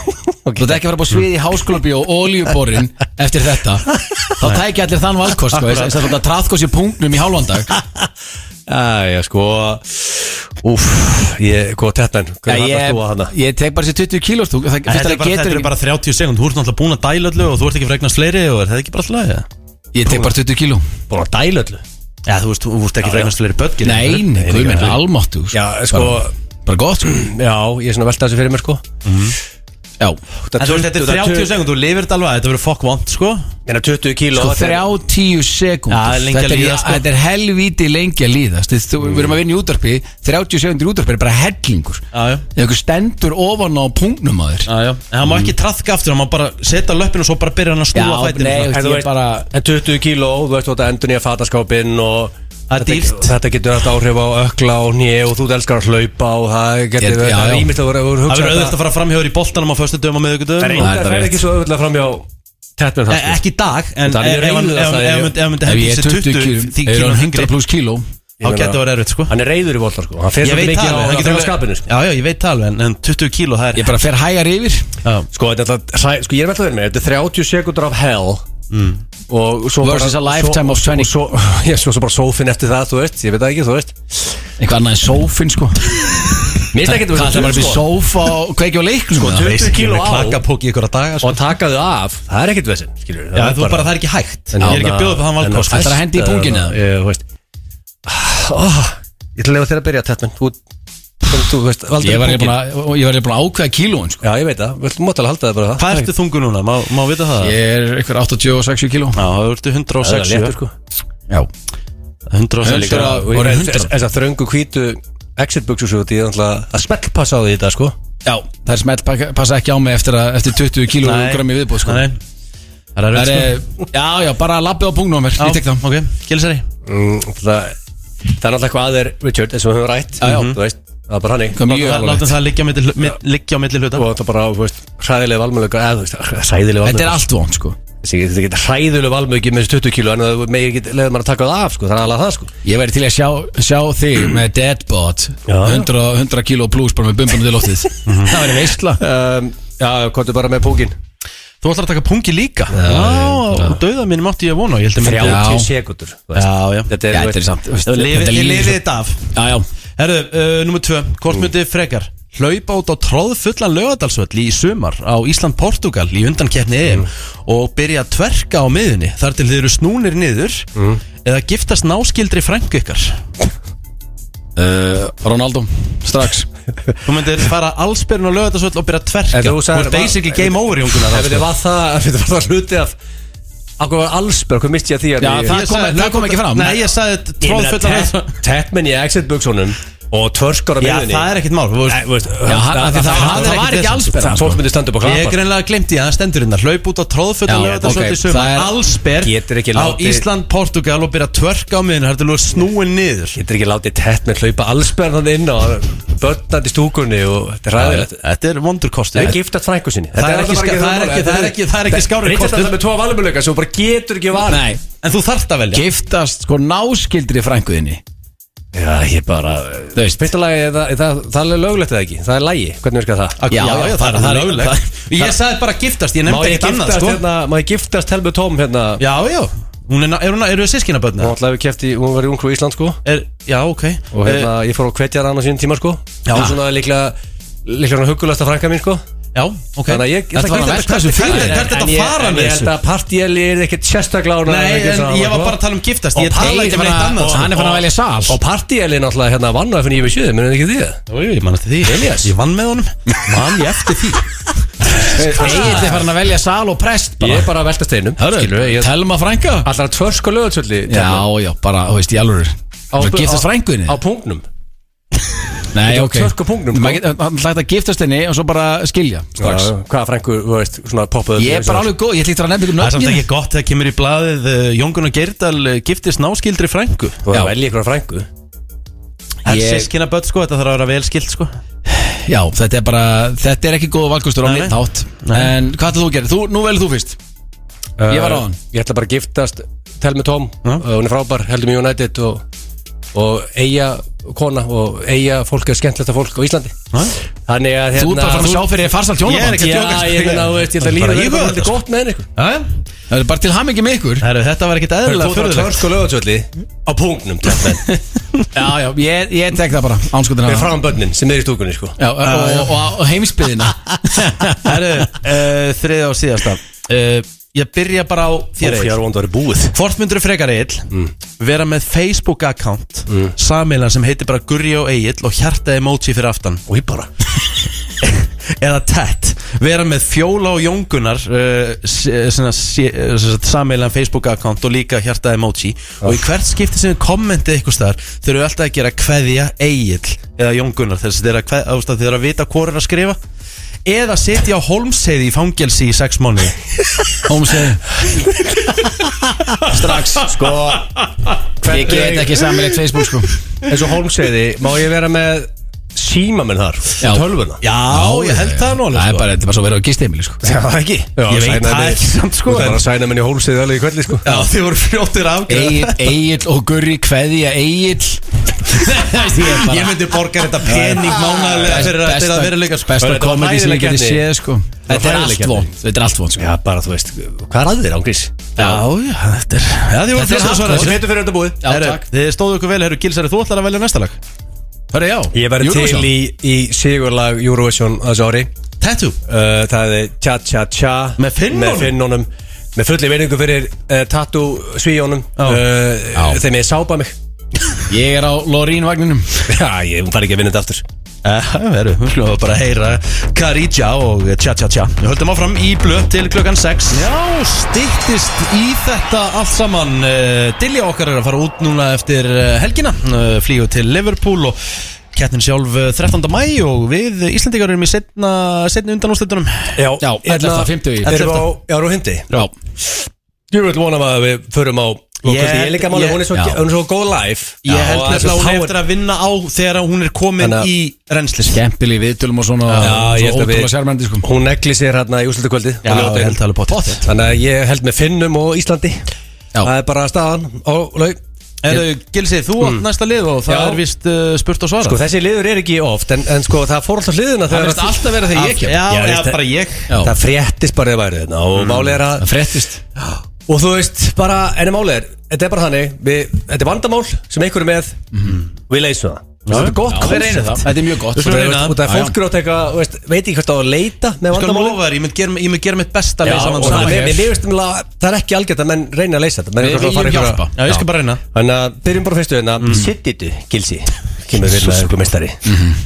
Þú ert ekki að fara búið svið í háskólabíu og olíuborin eftir þetta Þá tækja allir þann valkost sko, eins og þetta traðkost í punktnum í hálfandag Æja, sko Úf, ég, sko, hvað tettmenn Hvað er það að stóa hana? ég, ég tek bara þessi 20 kílóstúk Það fyrst Þetta að er bara- það þetta getur eru ekki bara 30 sekund Þú ert náttúrulega búin að dæla öllu og þú ert ekki fregnast fleiri og er þetta ekki bara alltaf lagið? Ég tek bara 20 kíló Búin að dæla öllu Já, þú veist, þú ert ekki fregnast fleiri börn skilur. Nei, nei, guð minn, almáttu Já, sko Bara gott sko Já, ég er svona að velta þessu fyrir mér, sko Já En þú veist, þetta er 30 sekund, þú lifir þetta alveg, þetta verður fokk vond, sko Meina 20 kíló Sko þetta er- 30 Já, það sekundur er lengi að þetta, líða, er, sko. þetta er helvíti lengi að líðast Þið- Þú, Við erum að vinna í útarpi 30 sekundur í útarpi er bara hellingur Já, já. Ef ykkur stendur ofan á punktnum að þér Já, já, en hann má ekki traðka aftur, hann má bara setja löppin og svo bara byrja hann að snúa fætinu nei, En veist, þú ég veist, bara en 20 kíló, þú veist, þú ert að endur nýja fataskápinn og Það er þetta- dýrt. Þetta getur alltaf áhrif á ökla og nýja og þú elskar að hlaupa og það Ég- getur já, Það er já. ímynd að voru voru Það verður hugsa auðvitað að fara framhjóður í boltanum á föstu dögum og miðugudögum og... Það er reyndar- það er ekki svo auðvitað framjá Tettmenn það, Eh, Ekki í dag, en Það er mjög ef hann reiður ef að hann- það ef er- hann myndi ef hann myndi Ef hendi ég er sér 20 kíló 20 Ef ég er kílóum hengri 100 pluss kíló þá getur það verið erfitt, sko sko Hann er reyður í voltar, sko Hann Ég fer svolítið veit mikið það á- alveg, á hann getur skapinu, alveg sko Já, já, ég veit það alveg, en- en 20 kíló, það Ég er bara fer hægar yfir Já. Sko, þetta er alltaf, sæ- sko, ég er vel að vera með, þetta er 30 sekundur af hell og svo Versus a lifetime svo, of 20. og svo, já, Sko, svo, svo bara sófin eftir það, þú veist, ég veit það ekki, þú veist Eitthvað annað en sófinn sko Mér finnst sko. ekki Hvað það bara upp í sófa og kveikja á leiknum Sko, eða? 20 kíló á klakapók í ykkur að daga, sko og taka þau af, það er ekkit vesinn, skilur Já, þú bara, það er ekki hægt Ég er ekki að bjóða upp á þann valkost Ætlarðu að henda í punginn, eða? Þú veist Ah, Ég ætla að lefa þér að byrja, Tettmann Þú, þú, þú veist, aldrei Ég var punginn. ekki búin að- ég var ekki búin að ákveða kílóin sko Já, ég veit það, við ætlum mótalega að halda það bara það Hvað ertu þungu núna, má, má vita það? Ég er eitthvað 86 kíló Já, það ertu Það er 160 léttur, sko Já 160 Hundrað- Já, Og Voru ég- hundrað? þess- Þessar þröngu hvítu exit buxur svo Ég er náttúrulega að smellpassa á því þetta sko Já, það er smelt passa ekki á mig eftir, að, eftir 20 kíló Nei. grammi viðbúð sko. Nei. Það er Það erfitt, er, eh, já, já, bara lappið á pungnum á mér, sko ég tek það Ok, Gilsari mm, það, það er náttúrulega hvað er Richard eins og við höfum rætt já. Þú veist, það er bara hannig Hvað mjög alveg Látum það liggja á milli hlu- mi- liggja á milli hluta og það er bara, þú veist, hræðilega valmöðlega eða, þú veist, hræðilega Þetta er valmöðlega allt vond, sko þetta getur hræðilega valmöðlega með þessi 20 kíló en það megir ekki leður maður að taka það af, sko, það er alveg það, sko Ég væri til að sjá, sjá þig með deadbot Já. 100, 100 kíló pluss bara með bumbunum til lóttið Mhm. Það væri veistla um, Já, komdu bara með púkin Þú ætlar að taka pungi líka Já, döða mín mátti ég að vona Ég held að myndi 30 sekundur Já, já Þetta Já, er, þetta er samt veist, Þið lifið- þetta þið líður lifið svo- þetta af Já, já, Herðu, uh, nummer tvö Hvort myndið þið frekar Hlaupa út á tróðfullan lögadalsvöll í sumar á Ísland-Portugal í undankeppni EM og byrja að tverka á miðunni þar til þið eru snúnir niður eða giftast náskildri frængu ykkar uh, Ronaldo, strax Þú myndir fara allsbyrjun á lögadalsvöll og byrja að tverka En þú Þú sagðir- ert basically game over Jónguna Ef þetta var það, þetta var það hluti af Akkur var allsberg, hvað misti ég að því að Já, ég- það kom- það kom ekki fram. Nei, ég sagði Ég meina, tróðfullan Ted- Ted menn í exit buksunum og törskar á Já, miðunni það er ekkert mál þú veist. Nei, þú veist, Já, hann- af því það- það var ekki allsber, allsperra sko. Fólk myndi standa upp og Ég er klappa greinlega glemt í að það stendur hérna Hlaup út á tróðfutt Já, og lögða ok, þetta svolítið suma það er- Allsber Getur ekki á látið- Ísland, Portugal og byrja að tvörka á miðinu Það er til að snúin niður Getur ekki látið tett með hlaupa allsperran inn og börnandi stúkunni og þetta er ræðilegt Þetta er vondur Það kostur er giftast frængu sinni Það er ekki ska- það er ekki- það er ekki- það er ekki skárri kostur kostur. Þetta er með tvo valmöluleika sem þú bara getur ekki valið Nei, En þú þarft að velja giftast sko náskildri frænguðinni Já, ég bara Þú veist Fyrsta lagi, er það, það, það er löglegt eða ekki Það er lagi, hvernig virkar það? Já, já, það er löglegt Ég sagði bara giftast, ég Má nefndi ég ekkert annað giftast sko hérna, má ég giftast Helmu Tóm hérna Já, já, hún er, er, hún, eru þið sískinabötna? Hún ætlaði við kefti, hún var í Ungru Ísland sko Er, já, ok Og hérna, Eh. ég fór á kvetjar hann á sínum tíma sko Já Hún svona líklega, líklega hann huggulasta frænka mín sko Já, ok Þannig að ég, ég Þetta var að velta þessu Hvernig fyrir er þetta að fara En með ég held þessu? að partíeli er ekkert sérstaklega ánægð Nei, með ekki en svona, ég var sko. bara að tala um giftast Ég tala Egil ekki með var eitt að- annað sko. sko. og Hann er fann að velja sal Og partíeli náttúrulega hérna vann á FNÍ við sjöðu, munið ekki því það? Jú, ég mann eftir því Elias Ég vann með honum Mann ég eftir því Egil er fann að velja sal og prest Ég bara er bara að velta steinum Hörru, skilurðu, ég- telma frænga Allra tvörsk og lögatsöldi Já, já, bara, þú veist, í alvöru Bara Giftast frænguðinni Á punktnum Nei, Þetta er ok tvörk á punktnum, sko. Maður getur- Hann hlægt að giftast henni og svo bara skilja strax. Hvað frængur, þú veist, svona poppaðu Ég er bara alveg góð, ég ætla ekki að nefna ykkur Það er samt nöfnin ekki gott þegar kemur í blaðið uh, Jóngun og Geirdal uh, giftist náskildri frængu Þú Já. er vel í ykkur frængu Það er Ég- sískinaböt sko, þetta þarf að vera vel skilt sko Já, þetta er bara, þetta er ekki góð valkostur á Nei, neitt nei. nátt Nei. En hvað ætlaðu þú að gera? Þú, nú velur þú fyrst Uh, Eh, Ég var á hann. Ég ætla bara að giftast Telmi Tom, Já. uh, hún er frábær, heldur mig United og, og eiga kona og eiga fólk er skemmtleta fólk á Íslandi Þannig að hérna- Þú er bara farin að sjá fyrir þér farsal Ég er hjónaband ekki að Já, djóka, sko. ég meina, þú veist, ég ætla að líða Bara verður íhuga bara sko. þetta, svolítið gott með sko. ykkur Það er bara til hamingi með ykkur Heru, Þetta var ekkit eðlilega Þú er fyrðulegt tvörsk og lögatsöldi á punktnum Telmi Já, já, ég, ég tek það bara, ánskotin Með hana fram börnin sem er í stúkunni sko Já, og, og, og, og heimsbyðina Heru, uh, Þriða og síðasta uh, Ég byrja bara á þér Óf, ég eitt er vond að vera búið Hvort myndur frekar Egil vera með Facebook account mm. sem heitir bara Gurri og Egil og hjarta emoji fyrir aftan Og ég bara eða tett vera með fjóla og jóngunar uh, eh, sameilan Facebook account og líka hjarta emoji og í hvert skipti sem þið kommentið ykkur staðar þau eru alltaf að gera kveðja Egil eða jóngunar þess að þið eru að, kveð, að, þið eru að vita hvað er að skrifa eða setja á holmseiði í fangelsi í sex mánu Hómsið Strax, sko Ég get ekki samilegt Facebook, sko eins og Holmes segði, má ég vera með símamenn þar, Já. tölvuna Já, ég held það nú Það alveg er sko. bara, þetta er bara svo verið á gisteimili, sko Já, ekki Já, Ég veit það ekki samt, sko, Þú ert en- bara að sæna minni Holmes segði alveg í kveldi sko Já, þið voru fljóttir afgjöð Egil, Egil og Gurri, kveðja Egil Ég Ég myndi borga þetta pening mánaðlega fyrir að þetta vera leika sko Besta Þetta var komedi sem ég hræðileg geti keppni. séð sko Þetta er hræðileg allt keppni. vond Þetta er allt vond sko Já, bara þú veist, hvað er að þér ángris? Já, já, þetta er Já, þið voru Þetta fljóttir að er hardcore. svara Þessi þessu. betur fyrir þetta búið Já, Herru, takk Þið stóðu ykkur vel, herru Gilsari, þú ætlar að velja næsta lag Hörru, já Ég verði Eurovision. til í, í sigurlag Eurovision að þessu ári uh, Tattoo Það er tja tja tja Með Finnunum? Með finnunum Með fulli veiningu fyrir uh, tattoo svíjónum Já. uh, Já. Þeim ég sápa mig Ég er á Lorín vagninum Já, ég hún fari ekki að vinna þetta aftur Eh, Herru, við skulum bara að heyra Karija og Tja Tja Tja Við höldum áfram í blöð til klukkan 6 Já, stýttist í þetta allt saman Eh, Dilja okkar er að fara út núna eftir eh, helgina Eh, Flýgu til Liverpool og Kettin sjálf eh, 13. mæ og við Íslandingar erum í setna, setni undanúslitunum Já, Já, 11. 50 í- Erum við á, já, erum við á hundi Já Ég vil vonum að við förum á Ég- Ég er líka máli, ég- hún er svo, já. hún er svo góð live Ég held nefnilega að hún er eftir eftir að vinna á þegar hún er komin Þannig að- í rennslis Kempil í viðtölum og svona Já, ég Svo held að ótrúlega við sérmændi sko Hún negli sér hérna í úrslutukvöldi Já, ég held alveg pottet. Þannig að ég held með Finnum og Íslandi Já. Það er bara staðan og laug Erðu, Gilsi, þú átt næsta lið og það Já. er vist uh, spurt og svarað Sko þessi liður er ekki oft En, en sko það fór alltaf hliðina Það þegar verðist alltaf vera þegar ég Já, kem já, Já, veist, bara ég Mm. Já. Það fréttist bara þegar værið þetta Og málið er að Það fréttist Og þú veist bara En málið er Þetta er bara þannig við, Þetta er vandamál Sem einhver er með Mhm. Við leysum það Þetta er gott Hver einu það Þetta er mjög gott skulum reyna það. Út af Já, já. fólk er átt eitthvað þú veist, Veit ekki hvort það á að leita Með Skal vandamálið lofa þér, ég mynd gera, ég mynd gera mitt besta að Já, leysa og hann það saman er- hér. mér lifist nefnilega- það er ekki algjört að menn reyna að leysa þetta Menn Við eru að fara viljum einhverja- hjálpa. Já, ég skal bara reyna Þannig að byrjum bara fyrstu hérna mm. Sittitu, Gilsi Kemur við með ykkur mestari Mhm.